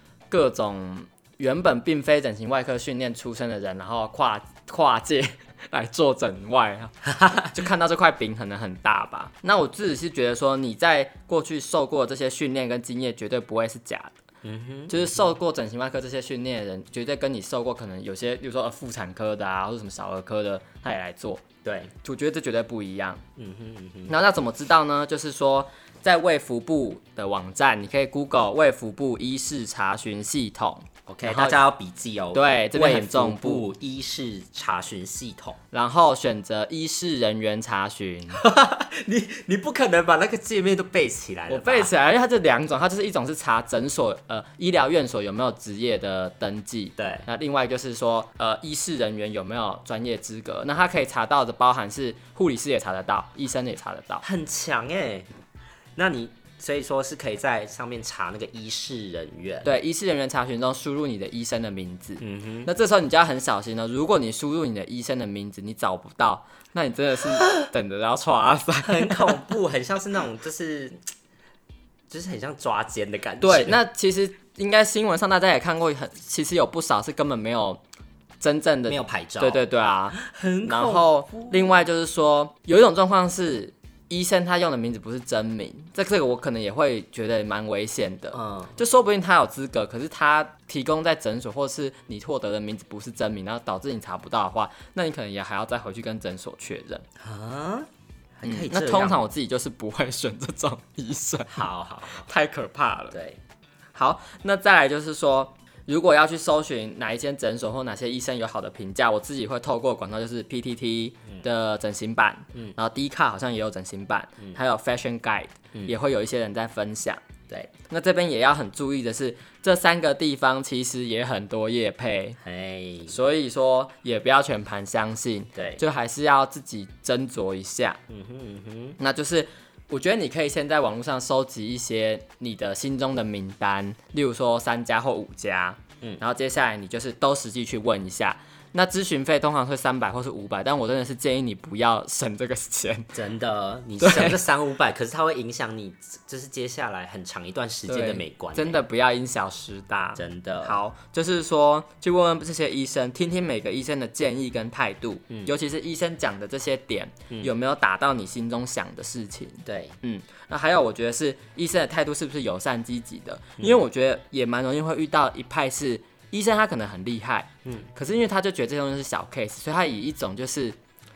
各种原本并非整形外科训练出身的人，然后跨跨界 来做整外啊， 就看到这块饼可能很大吧。那我自己是觉得说，你在过去受过这些训练跟经验，绝对不会是假的。嗯就是受过整形外科这些训练的人，绝对跟你受过可能有些，比如说呃妇产科的啊，或者什么小儿科的，他也来做，对，我觉得这绝对不一样。嗯哼嗯哼，那那怎么知道呢？就是说，在卫福部的网站，你可以 Google 卫福部医事查询系统， ，OK，然后大家要笔记哦。对这边很重卫福部医事查询系统，然后选择医事人员查询。你你不可能把那个界面都背起来我了。背，起来，因为它这两种，它就是一种是查诊所呃医疗院所有没有职业的登记，对那另外就是说，呃，医师人员有没有专业资格？那他可以查到的包含是护理师也查得到，医生也查得到。很强哎。那你所以说是可以在上面查那个医事人员。对，医师人员查询中输入你的医生的名字。嗯哼，那这时候你就要很小心了。如果你输入你的医生的名字，你找不到，那你真的 是等着要抓塞。很恐怖，很像是那种就是就是很像抓奸的感觉。对，那其实应该新闻上大家也看过很，其实有不少是根本没有真正的没有牌照，对，对对啊，很然恐后另外就是说，有一种状况是医生他用的名字不是真名，这这个我可能也会觉得蛮危险的。嗯，就说不定他有资格，可是他提供在诊所或是你获得的名字不是真名，然后导致你查不到的话，那你可能也还要再回去跟诊所确认。嗯啊，还可以这那样、通常我自己就是不会选这种医生，好好好，太可怕了。对，好，那再来就是说，如果要去搜寻哪一间诊所或哪些医生有好的评价，我自己会透过广告，就是 PTT 的整形版，嗯然后 D 卡好像也有整形版，还有 Fashion Guide、嗯也会有一些人在分享。对，那这边也要很注意的是，这三个地方其实也很多业配，哎，所以说也不要全盘相信，对，就还是要自己斟酌一下。嗯哼嗯哼，那就是我觉得你可以先在网络上收集一些你的心中的名单，例如说三家或五家，嗯嗯，然后接下来你就是都实际去问一下。那咨询费通常会三百或是五百，但我真的是建议你不要省这个钱。真的，你省这三五百，可是它会影响你，就是接下来很长一段时间的美观、真的，的不要因小失大。真的，，好，就是说去问问这些医生，听听每个医生的建议跟态度，嗯尤其是医生讲的这些点、有没有打到你心中想的事情。对，嗯，那还有我觉得是医生的态度是不是友善积极的？因嗯为我觉得也蛮容易会遇到一派是医生他可能很厉害，嗯，可是因为他就觉得这些东西是小 case，所以他以一种就是